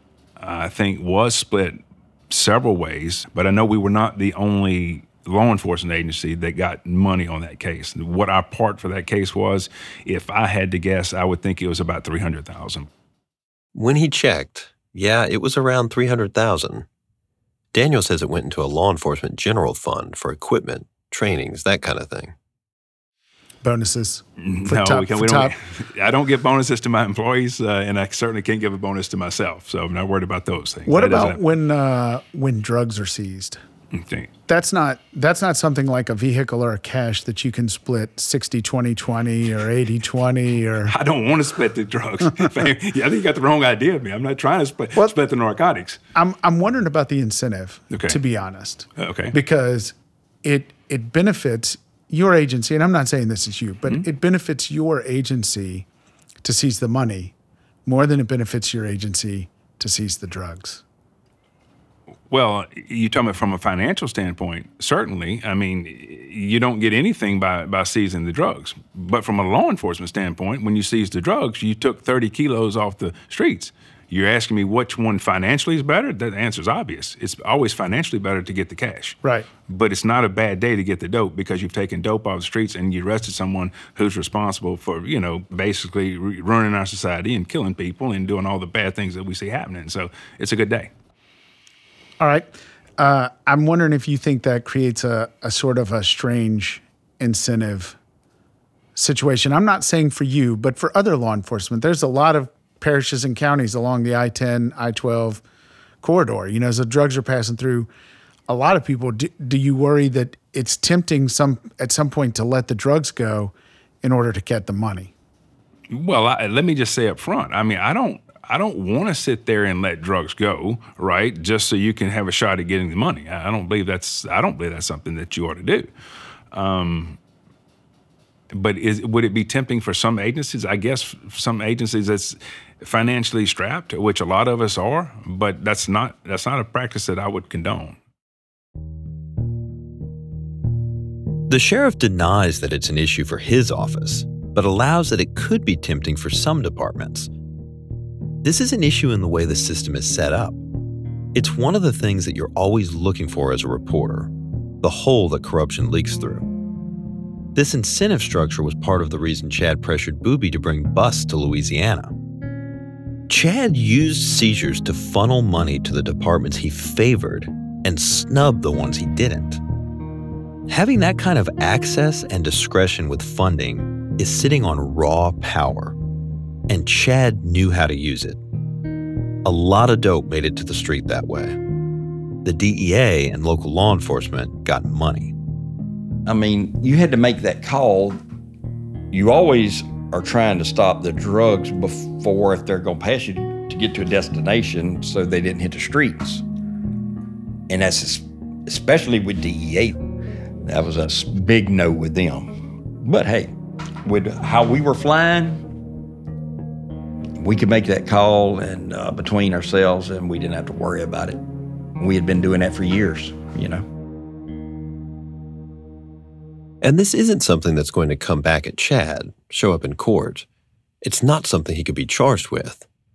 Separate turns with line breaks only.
I think, was split several ways, but I know we were not the only law enforcement agency that got money on that case. What our part for that case was, if I had to guess, I would think it was about 300,000.
When he checked, yeah, it was around 300,000. Daniel says it went into a law enforcement general fund for equipment, trainings, that kind of thing.
Bonuses.
For no,
top,
we, can, we don't. I don't give bonuses to my employees, uh, and I certainly can't give a bonus to myself. So I'm not worried about those things.
What that about when uh, when drugs are seized?
Okay.
That's not that's not something like a vehicle or a cash that you can split 60 20 20 or 80 20 or
I don't want to split the drugs. yeah, I think you got the wrong idea of me. I'm not trying to split, well, split the narcotics.
I'm I'm wondering about the incentive
okay.
to be honest.
Okay.
Because it it benefits your agency and I'm not saying this is you, but mm-hmm. it benefits your agency to seize the money more than it benefits your agency to seize the drugs.
Well, you talking about from a financial standpoint, certainly. I mean, you don't get anything by, by seizing the drugs. But from a law enforcement standpoint, when you seize the drugs, you took 30 kilos off the streets. You're asking me which one financially is better? The answer is obvious. It's always financially better to get the cash.
Right.
But it's not a bad day to get the dope because you've taken dope off the streets and you arrested someone who's responsible for, you know, basically ruining our society and killing people and doing all the bad things that we see happening. So it's a good day.
All right. Uh, I'm wondering if you think that creates a, a sort of a strange incentive situation. I'm not saying for you, but for other law enforcement. There's a lot of parishes and counties along the I 10, I 12 corridor. You know, as the drugs are passing through, a lot of people, do, do you worry that it's tempting some at some point to let the drugs go in order to get the money?
Well, I, let me just say up front. I mean, I don't I don't want to sit there and let drugs go, right? Just so you can have a shot at getting the money. I don't believe that's I don't believe that's something that you ought to do. Um, but is, would it be tempting for some agencies? I guess some agencies that's financially strapped, which a lot of us are, but that's not that's not a practice that I would condone.
The sheriff denies that it's an issue for his office, but allows that it could be tempting for some departments. This is an issue in the way the system is set up. It's one of the things that you're always looking for as a reporter the hole that corruption leaks through. This incentive structure was part of the reason Chad pressured Boobie to bring busts to Louisiana. Chad used seizures to funnel money to the departments he favored and snub the ones he didn't. Having that kind of access and discretion with funding is sitting on raw power and Chad knew how to use it. A lot of dope made it to the street that way. The DEA and local law enforcement got money.
I mean, you had to make that call. You always are trying to stop the drugs before, if they're going to pass you, to get to a destination so they didn't hit the streets. And that's especially with DEA. That was a big no with them. But hey, with how we were flying, we could make that call and uh, between ourselves and we didn't have to worry about it. We had been doing that for years you know.
And this isn't something that's going to come back at chad show up in court. It's not something he could be charged with